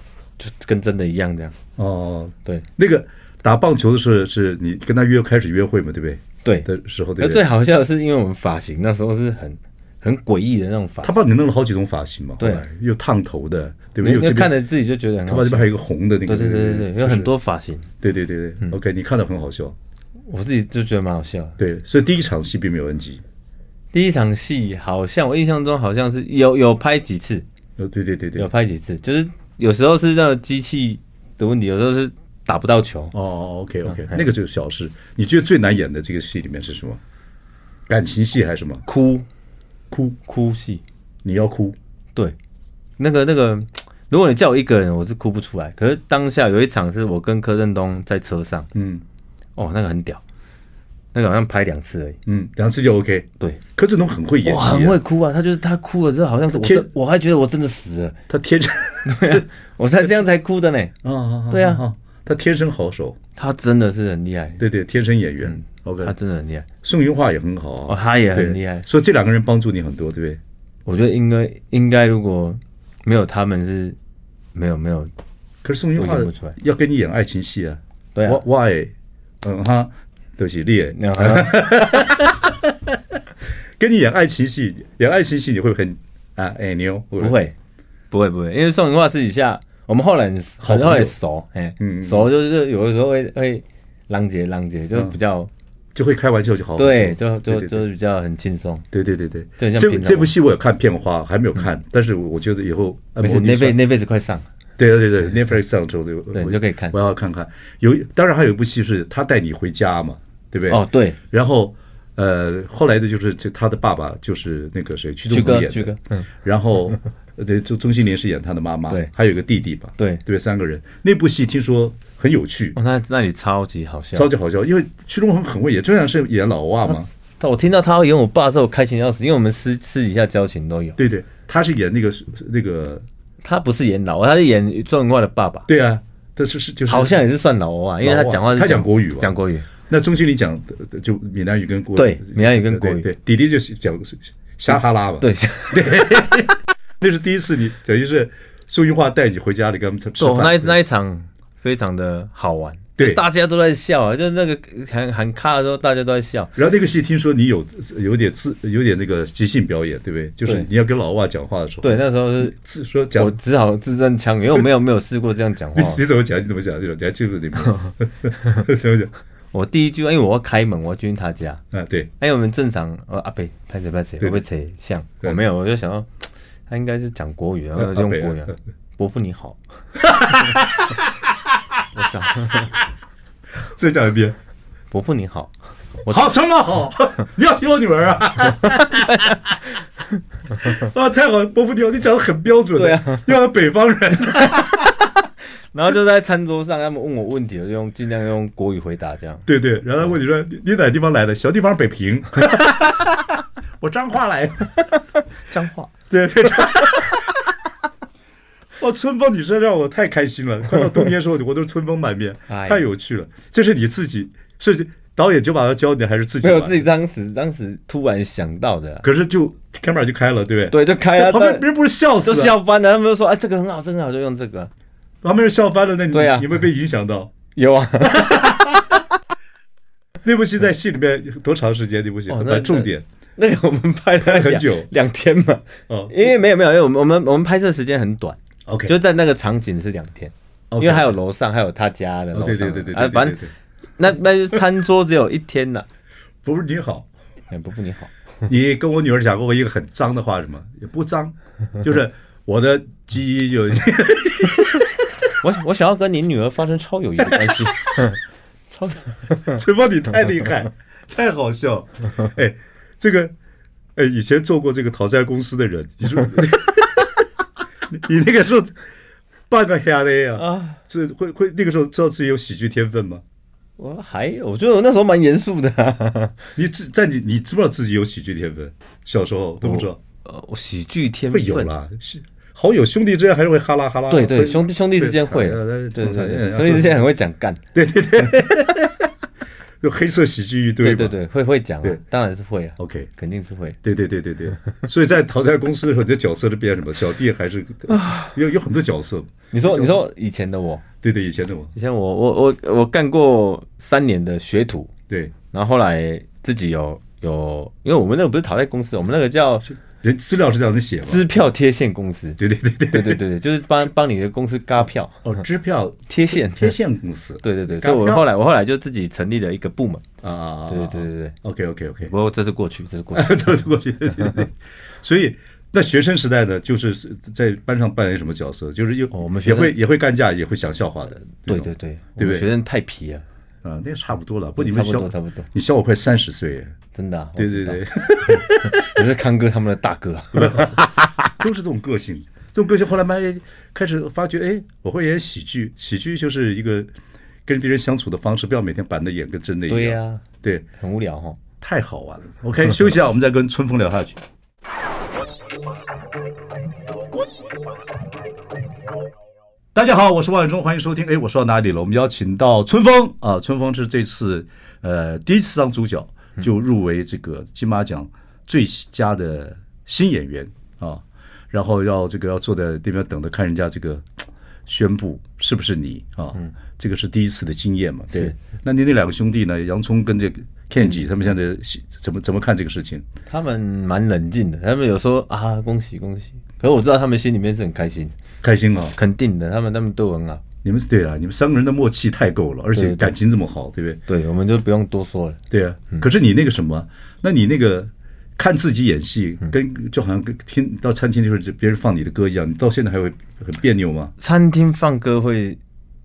就跟真的一样这样，哦，对那个打棒球的是是你跟他约开始约会嘛，对不对？对。的时候，对那不对最？好笑的是，因为我们发型那时候是很很诡异的那种发他型，帮你弄了好几种发型嘛，对后来又烫头的，对不对？你又你这看边着自己就觉得很头好发这笑边还。有一个红的那个，对对对对对，有很多发型，对对对对，OK，你看到很好笑，我自己就觉得蛮好笑的。对，所以第一场戏并没有 NG。第一场戏好像我印象中好像是有有拍几次，呃，对对对对，有拍几次，就是有时候是那个机器的问题，有时候是打不到球。哦，OK OK，嗯那个就是小事。你觉得最难演的这个戏里面是什么？感情戏还是什么？哭哭，哭戏，你要哭，对，那个那个，如果你叫我一个人，我是哭不出来。可是当下有一场是我跟柯震东在车上，嗯哦，那个很屌，那个好像拍两次而已。嗯，两次就 OK。对，柯震东很会演哇，戏、很会，哭啊！他就是他哭了之后，好像我天真我还觉得我真的死了，他天生 我才这样才哭的呢。啊啊，对啊他天生好手，他真的是很厉害，对对，天生演员。OK，嗯他真的很厉害。宋云画也很好啊，哦他也很对厉害所以这两个人帮助你很多，对不对？我觉得应该应该如果没有他们是没有没有，可是宋云画都演不出来要跟你演爱情戏啊，对啊我，我爱，嗯哈，对不起，烈，那好像跟你演爱情戏，演爱情戏你会很啊哎妞， 不，会不会不会，因为宋云化私底下我们后来很好朋友后来熟，哎、嗯嗯熟就是有的时候会会浪姐浪姐，就比较、就会开玩笑就好。哦对，就对就对就是比较很轻松。对对对对，就很像这平常这部戏我有看片花，还没有看，但是我觉得以后按没摩事，女呃嗯那算辈那辈子快上了，对对对对，Netflix 上周的，对我你就可以看我要看看。有，当然还有一部戏是他带你回家嘛，对不对？哦，对，然后呃，后来的就是这他的爸爸就是那个谁，屈曲中哥古演曲的哥，嗯，然后呃对，就钟欣凌是演他的妈妈，对还有一个弟弟吧，对对，三个人。那部戏听说很有趣，哦，那那里超级好笑。超级好笑，因为屈中恒很会演，就像是演老蛙嘛，但我听到他要演我爸的时候，我开心得要死，因为我们私私底下交情都有。对对，他是演那个那个，他不是演老，他是演宋云化的爸爸。对啊，但是是就是好像也是算老啊，因为他讲话是他讲国语吧讲 国语，那钟欣凌讲的就闽南语跟国对闽南语跟国语对，对弟弟就是讲撒哈拉嘛，对，， 那是第一次你等于是宋云化带你回家里跟他们吃对，饭，我那一那一场非常的好玩，对大家都在笑啊，就是那个喊喊卡的时候，大家都在笑，然后那个戏听说你有有点自有点那个即兴表演，对不对？就是对你要跟老外讲话的时候，对，，那时候是自说我讲只好字正腔圆，因为我没有没有试过这样讲 话你，你怎么讲你怎么讲这种，你还记不记得 你？ 怎么讲？我第一句，因为我要开门，我要进他家，啊，对，因为我们正常，呃，阿北拍谁拍谁，对会不会谁像？对我没有，我就想到他应该是讲国语，然后用国 语阿北啊啊，伯父你好， 我讲 再讲一遍。伯父你好，好什么哦好？你 要娶我女儿 啊？啊，太好了，伯父你好，你讲的很标准。对啊，要北方人。 然后就在餐桌上，他们问我问题，我就用尽量用国语回答这样。对对，然后他问你说你你哪地方来的？小地方北平。 我彰化来的。脏话。对对。 哇，春风你身上我太开心了！快到冬天的时候，我都春风满面，哎呀太有趣了。这是你自己，是导演就把它教你，还是自己没把？有自己当时当时突然想到的啊，可是就 camera 就开了，对不对？对，就开啊，旁边别但人不是笑死就了？笑翻了。他们就说啊，这个很好，这个很好，就用这个。旁边人笑翻了，那你对啊你会被影响到。有啊，那部戏在戏里面多长时间？那部戏哦很那重点那个我们拍了很两久两天嘛，哦因为没有没有，因为我们我们我们拍摄时间很短， ，OK，就在那个场景是两天。因 OK 为还有楼上，还有他家的哦楼对上，对对对啊对，，反对正对对那那餐桌只有一天呐。不是你好，哎，伯父你好，你跟我女儿讲过一个很脏的话，什么也不脏，就是 我的基因有，我我想要跟你女儿发生超友谊的关 系，超陈芳你太厉 害，太好笑，哎，这个，哎，以前做过这个讨债公司的人，你说 你你那个时候半个黑的呀，啊。这会会那个时候知道自己有喜剧天分吗？我还我觉得我那时候蛮严肃的、啊，你自在你你知不知道自己有喜剧天分？小时候都不知道，呃，我喜剧天会分有啦，是好友兄弟之间还是会哈拉哈拉。对对，会兄弟兄弟之间会，对对对对对，兄弟之间很会讲干，有黑色喜剧一堆对嘛。对对，会会讲对哦啊，当然是会啊 OK 肯定是会。对对对对对，所以在淘汰公司的时候，你的角色是变什么？小弟还是啊有有很多角色。你说你说以前的我，对对，以前的我，以前我我我我干过三年的学徒，对然后后来自己有有，因为我们那个不是淘汰公司，我们那个叫人资料是这样子写嘛？支票贴现公司，对对对对，对对对对，就是帮帮你的公司嘎票哦， 支票贴现，贴现公司，对对对，嘎所以我票后来我后来就自己成立了一个部门，啊，对对对对对， ，OK OK OK，不过这是过去，这是 过去，走过去，对对 对，所以。那学生时代呢，就是在班上扮演什么角色？就是又、哦我们学也生会也会干架，也会讲笑话的。对这种对对，我对不们对学生太皮了，啊，那个差不多了。不，你们差不小多差不多你小我快三十岁耶，真的啊，我对对知道对，， 我是康哥他们的大哥，啊都是这种个性。这种个性后来慢慢开始发觉，哎，我会演喜剧，喜剧就是一个跟别人相处的方式，不要每天板着演跟真的一样。对呀，对，很无聊哈，太好玩了。OK，休息一下，我们再跟春风聊下去。大家好，我是万永忠，欢迎收听。哎，我说到哪里了？我们邀请到春风啊，春风是这次呃第一次当主角嗯就入围这个金马奖最佳的新演员啊，然后要这个要坐在那边等着看人家这个宣布是不是你啊？这个是第一次的经验嘛？对嗯是。嗯那您那两个兄弟呢？洋葱跟这个 Kenji 他们现在喜怎么怎么看这个事情？他们蛮冷静的，他们有说啊恭喜恭喜，可是我知道他们心里面是很开心，开心啊！肯定的，他们他们对我很好，你们对啊，你们三个人的默契太够了，而对且对感情这么好，对不对？对我们就不用多说了，对啊，可是你那个什么，那你那个看自己演戏，嗯跟就好像跟听到餐厅就是别人放你的歌一样，你到现在还会很别扭吗？餐厅放歌会